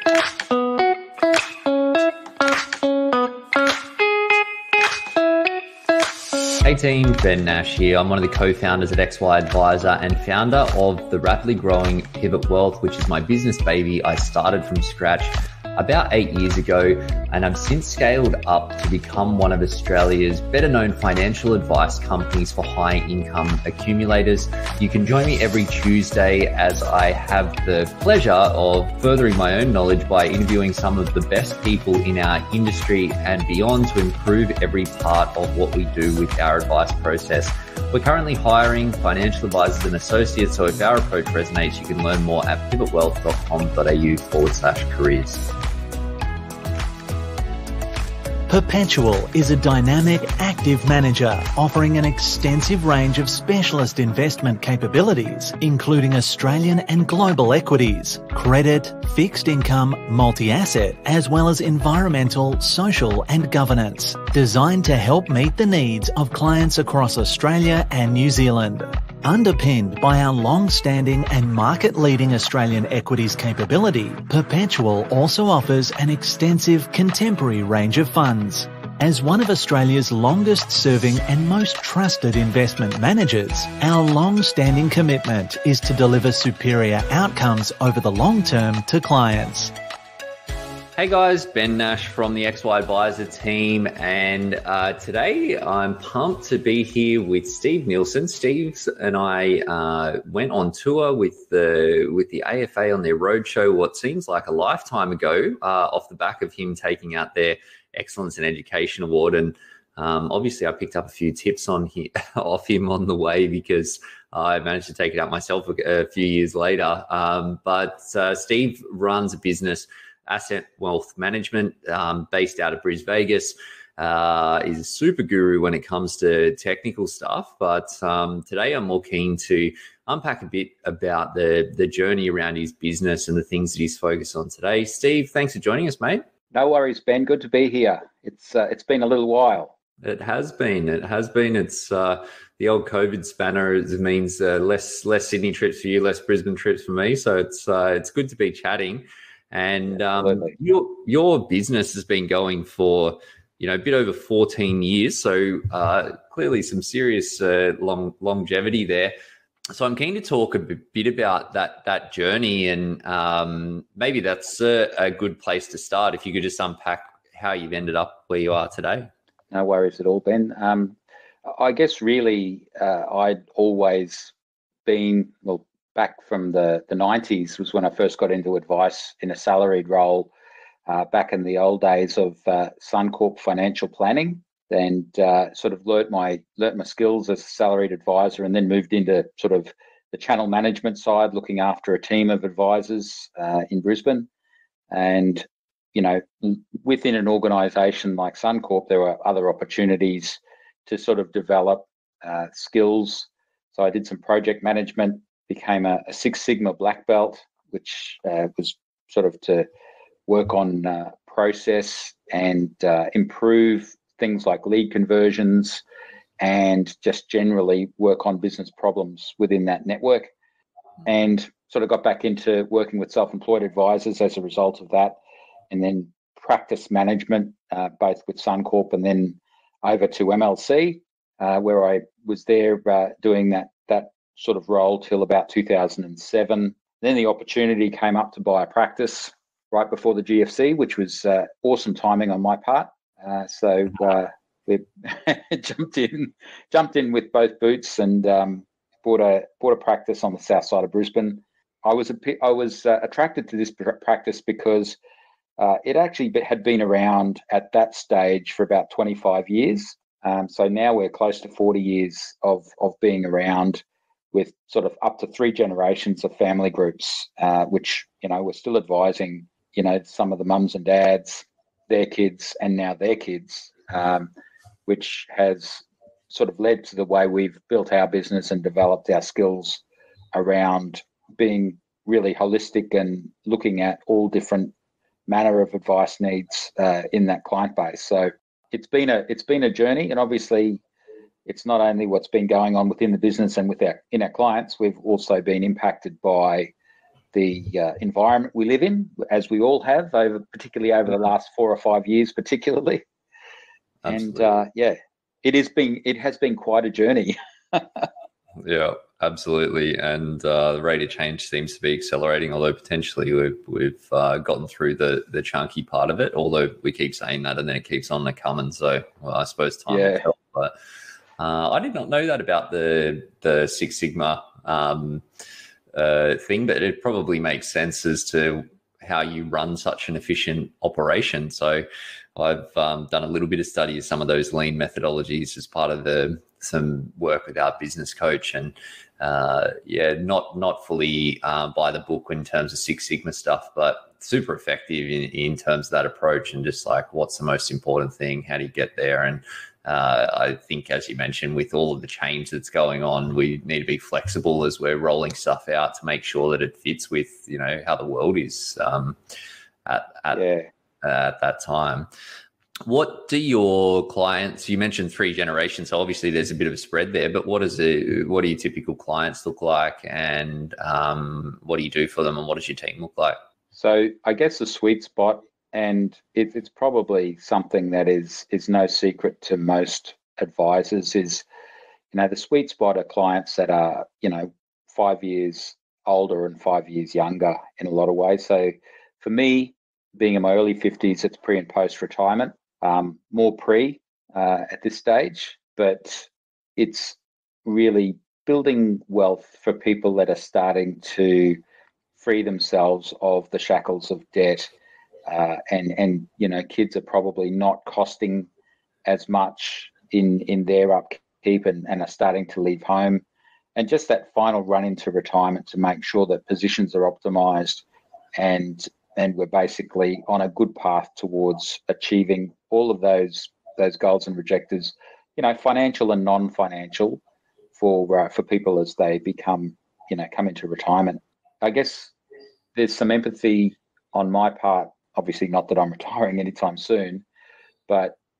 18, Ben Nash here. I'm one of the co-founders at XY Adviser and founder of the rapidly growing Pivot Wealth, which is my business baby I started from scratch about eight years ago, and I've since scaled up to become one of Australia's better known financial advice companies for high income accumulators. You can join me every Tuesday as I have the pleasure of furthering my own knowledge by interviewing some of the best people in our industry and beyond to improve every part of what we do with our advice process. We're currently hiring financial advisors and associates, so if our approach resonates, you can learn more at pivotwealth.com.au forward slash careers. Perpetual is a dynamic, active manager offering an extensive range of specialist investment capabilities, including Australian and global equities, credit, fixed income, multi-asset, as well as environmental, social and governance, designed to help meet the needs of clients across Australia and New Zealand. Underpinned by our long-standing and market-leading Australian equities capability, Perpetual also offers an extensive contemporary range of funds. As one of Australia's longest serving and most trusted investment managers, our long-standing commitment is to deliver superior outcomes over the long term to clients. Hey guys, Ben Nash from the XY Adviser team, and uh, today I'm pumped to be here with Steve Nielsen. Steve and I uh, went on tour with the with the AFA on their roadshow. What seems like a lifetime ago, uh, off the back of him taking out their Excellence in Education Award, and um, obviously I picked up a few tips on he, off him on the way because I managed to take it out myself a, a few years later. Um, but uh, Steve runs a business Ascent Wealth Management um, based out of Bris Vegas. Uh, is a super guru when it comes to technical stuff. But um, today I'm more keen to unpack a bit about the the journey around his business and the things that he's focused on today. Steve, thanks for joining us, mate. No worries, Ben. Good to be here. It's uh, it's been a little while. It has been. It has been. It's uh, the old COVID spanner. It means uh, less less Sydney trips for you, less Brisbane trips for me. So it's uh, it's good to be chatting. And um, your your business has been going for you know a bit over 14 years, so uh, clearly some serious uh, long longevity there. So I'm keen to talk a bit about that that journey, and um, maybe that's a, a good place to start. If you could just unpack how you've ended up where you are today. No worries at all, Ben. Um, I guess really uh, I'd always been well back from the, the 90s was when I first got into advice in a salaried role uh, back in the old days of uh, Suncorp financial planning. And uh, sort of learnt my learnt my skills as a salaried advisor and then moved into sort of the channel management side looking after a team of advisors uh, in Brisbane. And you know within an organization like Suncorp there were other opportunities to sort of develop uh, skills. So I did some project management became a, a Six Sigma black belt, which uh, was sort of to work on uh, process and uh, improve things like lead conversions and just generally work on business problems within that network. And sort of got back into working with self employed advisors as a result of that. And then practice management, uh, both with Suncorp and then over to MLC, uh, where I was there uh, doing that that sort of role till about 2007. Then the opportunity came up to buy a practice right before the GFC, which was uh, awesome timing on my part. Uh, so uh, we jumped in, jumped in with both boots, and um, bought a bought a practice on the south side of Brisbane. I was a, I was uh, attracted to this practice because uh, it actually had been around at that stage for about 25 years. Um, so now we're close to 40 years of of being around with sort of up to three generations of family groups, uh, which you know we're still advising. You know, some of the mums and dads, their kids, and now their kids, um, which has sort of led to the way we've built our business and developed our skills around being really holistic and looking at all different manner of advice needs uh, in that client base. So it's been a it's been a journey, and obviously, it's not only what's been going on within the business and with our in our clients. We've also been impacted by the uh, environment we live in, as we all have over, particularly over the last four or five years, particularly. Absolutely. And uh, yeah, it has been it has been quite a journey. yeah, absolutely. And uh, the rate of change seems to be accelerating, although potentially we've, we've uh, gotten through the the chunky part of it. Although we keep saying that, and then it keeps on coming. So well, I suppose time yeah. will tell. But uh, I did not know that about the the Six Sigma. Um, uh, thing, but it probably makes sense as to how you run such an efficient operation. So I've um, done a little bit of study of some of those lean methodologies as part of the some work with our business coach and uh, yeah, not not fully uh, by the book in terms of Six Sigma stuff, but super effective in, in terms of that approach and just like what's the most important thing, how do you get there, and uh, I think, as you mentioned, with all of the change that's going on, we need to be flexible as we're rolling stuff out to make sure that it fits with you know how the world is um, at at, yeah. at that time. What do your clients? You mentioned three generations, so obviously there's a bit of a spread there. But what is it? What do your typical clients look like, and um, what do you do for them, and what does your team look like? So I guess the sweet spot and it, it's probably something that is is no secret to most advisors is you know the sweet spot are clients that are you know five years older and five years younger in a lot of ways. So for me being in my early 50s it's pre and post retirement um, more pre uh, at this stage but it's really building wealth for people that are starting to free themselves of the shackles of debt uh, and and you know kids are probably not costing as much in in their upkeep and, and are starting to leave home. And just that final run into retirement to make sure that positions are optimized and and we're basically on a good path towards achieving all of those those goals and objectives you know financial and non-financial for uh, for people as they become you know come into retirement. I guess there's some empathy on my part obviously not that I'm retiring anytime soon, but